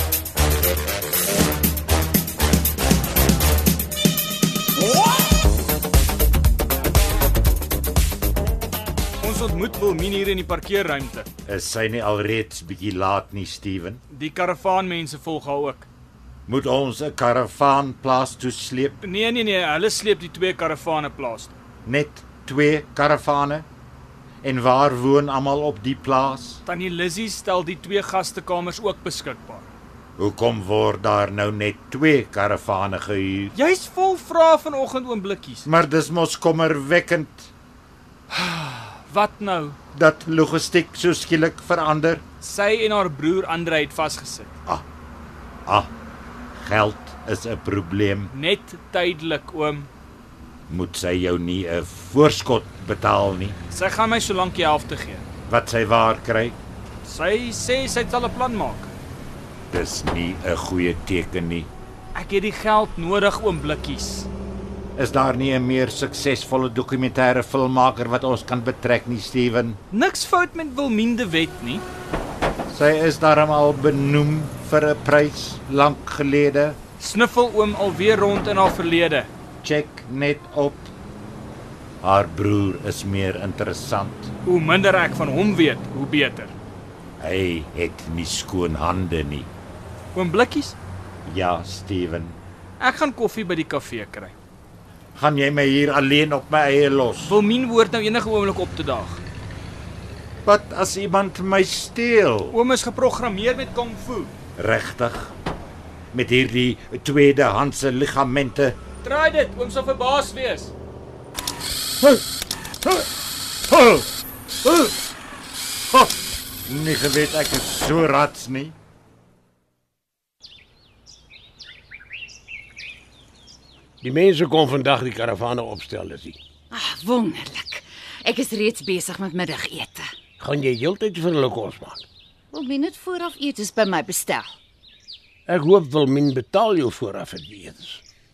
Ons ontmoet Wilmien hier in die parkeerruimte. Is sy nie alreeds bietjie laat nie, Steven? Die karavaanmense volg haar ook. Moet ons 'n karavaan plaas toe sleep? Nee nee nee, hulle sleep die twee karavane plaas toe. Net twee karavane? En waar woon almal op die plaas? Tannie Lizzie stel die twee gastekamers ook beskikbaar. Hoekom word daar nou net twee karavane gehuur? Jy's vol vrae vanoggend oom blikkies. Maar dis mos kommerwekkend Wat nou? dat logistiek so skielik verander. Sy en haar broer Andre het vasgesit. Ah, geld is 'n probleem. Net tydelik oom. Moet sy jou nie 'n voorskot betaal nie Sy gaan my solank die helfte gee. wat sy waar kry. Sy sê sy sal 'n plan maak. Dis nie 'n goeie teken nie. Ek het die geld nodig oom blikkies. Is daar nie 'n meer suksesvolle dokumentêre filmmaker wat ons kan betrek nie, Steven? Niks fout met Wilmien de Wet nie. Sy is daarom al benoem vir 'n prys lank gelede. Sniffel oom alweer rond in haar verlede. Check net op. Haar broer is meer interessant. Hoe minder ek van hom weet, hoe beter. Hy het nie skoon hande nie. Oom Blikkies, Ja, Steven. ek gaan koffie by die kafee kry. Gaan jy my hier alleen op my eie los? Wilmien hoort nou enige oomblik op te daag. Wat as iemand my steel? Oom is geprogrammeer met kung fu. Regtig? Met hierdie tweedehandse ligamente. Try dit, oom sal verbaas wees. Oh! Oh! Oh! Nie geweet ek is so rats nie. Die mense kon vandag die karavane opstel, is dit. Ag, wonderlik. Ek is reeds besig met middagete. Gaan jy heeltyd vir hulle kos maak? Om minuut vooraf eet is by my bestel. Ek hoop Wilmin betaal jou vooraf vir die etes.